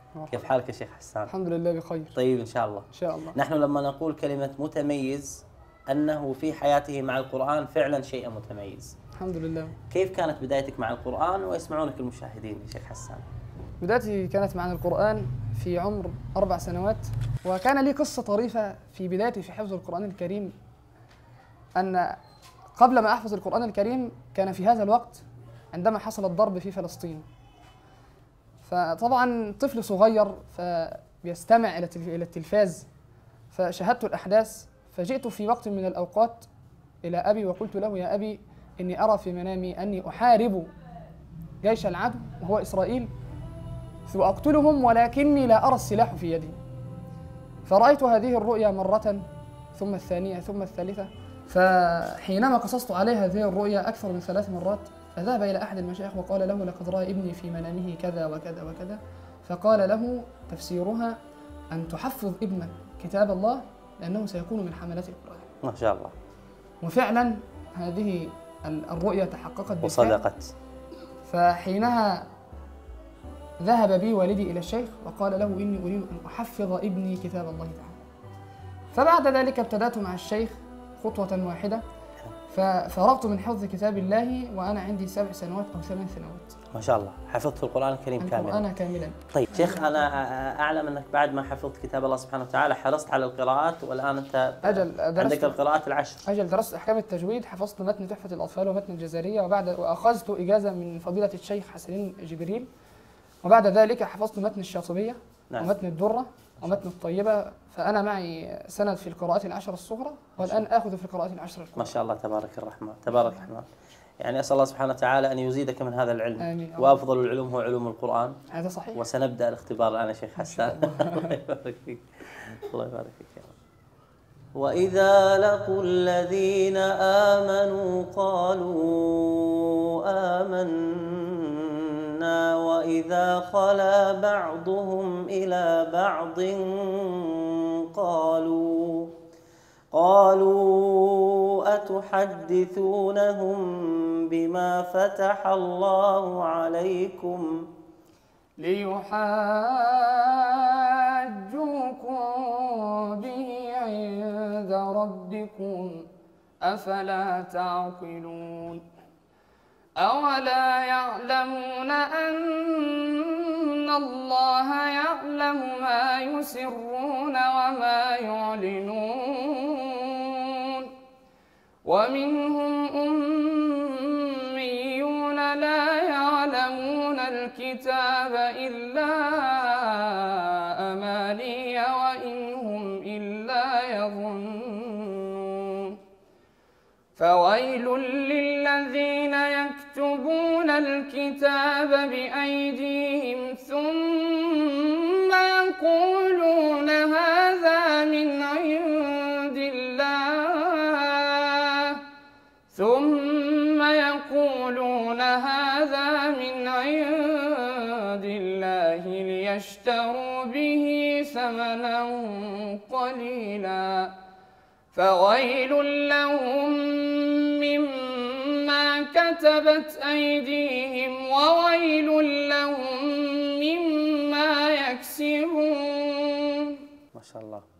كيف حالك يا شيخ حسان؟ الحمد لله بخير. طيب إن شاء الله. إن شاء الله. نحن لما نقول كلمة متميز أنه في حياته مع القرآن فعلا شيء متميز. الحمد لله. كيف كانت بدايتك مع القرآن؟ ويسمعونك المشاهدين يا شيخ حسان. بدايتي كانت مع القرآن في عمر أربع سنوات وكان لي قصة طريفة في بدايتي في حفظ القرآن الكريم أن قبل ما أحفظ القرآن الكريم كان في هذا الوقت عندما حصل الضرب في فلسطين. فطبعا طفل صغير فبيستمع إلى التل- إلى التلفاز. فشاهدت الأحداث فجئت في وقت من الأوقات إلى أبي وقلت له يا أبي إني أرى في منامي أني أحارب جيش العدو وهو إسرائيل وأقتلهم ولكني لا أرى السلاح في يدي. فرأيت هذه الرؤيا مرة ثم الثانية ثم الثالثة. فحينما قصصت عليه هذه الرؤيا أكثر من ثلاث مرات فذهب إلى أحد المشايخ وقال له لقد رأى ابني في منامه كذا وكذا وكذا. فقال له تفسيرها أن تحفظ ابنك كتاب الله لأنه سيكون من حملة القرآن ما شاء الله. وفعلا هذه ال- الرؤيا تحققت وصدقت. فحينها ذهب بي والدي إلى الشيخ وقال له إني أريد أن أحفظ ابني كتاب الله تعالى. فبعد ذلك ابتدأت مع الشيخ خطوة واحدة. ففرغت من حفظ كتاب الله وأنا عندي سبع سنوات أو ثمان سنوات. ما شاء الله. حفظت القرآن الكريم كاملا. القرآن كاملا. طيب شيخ أنا أ- أعلم أنك بعد ما حفظت كتاب الله سبحانه وتعالى حرصت على القراءات والآن أنت أجل عندك درست القراءات العشر. أجل درست أحكام التجويد حفظت متن تحفة الأطفال ومتن الجزرية وبعد وأخذت إجازة من فضيلة الشيخ حسنين جبريل وبعد ذلك حفظت متن الشاطبية. نعم. ومتن الدرة ومتن الطيبة فأنا معي سند في القراءات العشر الصغرى والآن آخذ في القراءات العشر ما الكبرى شاء الله تبارك الرحمن تبارك الرحمن. يعني أسأل الله سبحانه وتعالى أن يزيدك من هذا العلم. آمين. وأفضل العلوم هو علوم القرآن. هذا صحيح. وسنبدأ الاختبار الآن يا شيخ حسان. الله يبارك فيك. الله يبارك فيك يا رب. وإذا لقوا الذين آمنوا قالوا آمنا. وإذا خلا بعضهم إلى بعض قالوا قالوا أتحدثونهم بما فتح الله عليكم؟ ليحاجوكم به عند ربكم أفلا تعقلون أولا يعلمون أن الله يعلم ما يسرون وما يعلنون. ومنهم أميون لا يعلمون الكتاب إلا أماني وإن هم إلا يظنون. فويل للذين يكتبون الكتاب بأيديهم ثم يقولون هذا من عند الله. ثم يقولون هذا من عند الله ليشتروا به ثمنا قليلا. فويل لهم مما كتبت أيديهم وويل لهم مما يكسبون. ما شاء الله.